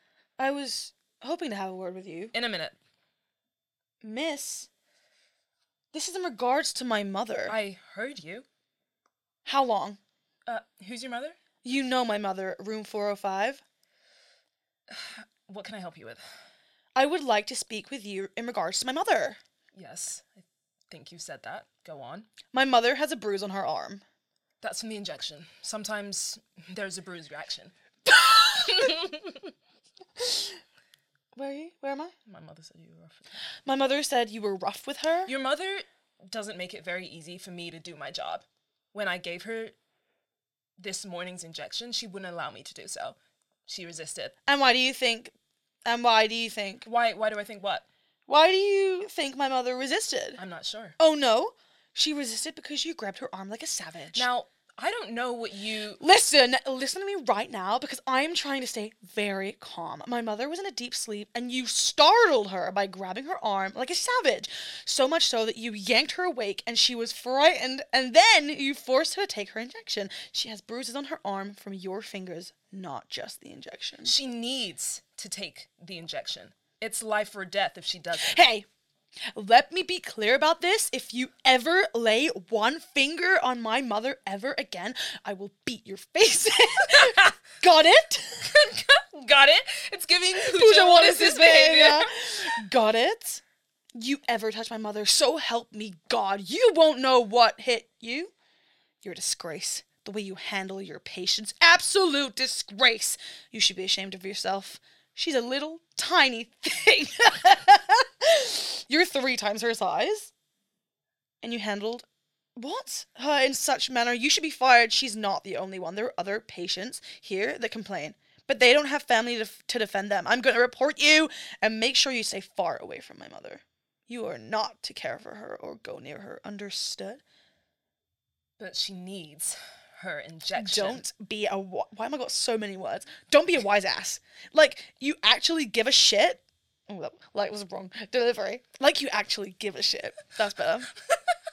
I was hoping to have a word with you. in a minute. Miss. This is in regards to my mother. I heard you. How long? Uh, who's your mother? You know my mother, room 405. What can I help you with? I would like to speak with you in regards to my mother. Yes, I think you said that. Go on. My mother has a bruise on her arm. That's from the injection. Sometimes there's a bruise reaction. Where are you? Where am I? My mother said you were rough. My mother said you were rough with her. Your mother doesn't make it very easy for me to do my job. When I gave her this morning's injection, she wouldn't allow me to do so. She resisted. and why do you think? And why do you think? Why? Why do I think what? Why do you think my mother resisted? I'm not sure. Oh no, she resisted because you grabbed her arm like a savage. Now I don't know what you. Listen, listen to me right now because I am trying to stay very calm. My mother was in a deep sleep and you startled her by grabbing her arm like a savage. So much so that you yanked her awake and she was frightened and then you forced her to take her injection. She has bruises on her arm from your fingers, not just the injection. She needs to take the injection. It's life or death if she doesn't. Hey, let me be clear about this. If you ever lay one finger on my mother ever again, I will beat your face. Got it? Got it? It's giving Pooja, Pooja what is this behavior? Got it? You ever touch my mother, so help me God, you won't know what hit you. You're a disgrace. The way you handle your patients, absolute disgrace. You should be ashamed of yourself. She's a little tiny thing. You're three times her size. And you handled what? Her in such manner. You should be fired. She's not the only one. There are other patients here that complain, but they don't have family to, to defend them. I'm going to report you and make sure you stay far away from my mother. You are not to care for her or go near her. Understood? But she needs her injection. Don't be a wi- why am I got so many words? Don't be a wise ass. Like you actually give a shit. Oh, that, that was wrong delivery. Like you actually give a shit. That's better.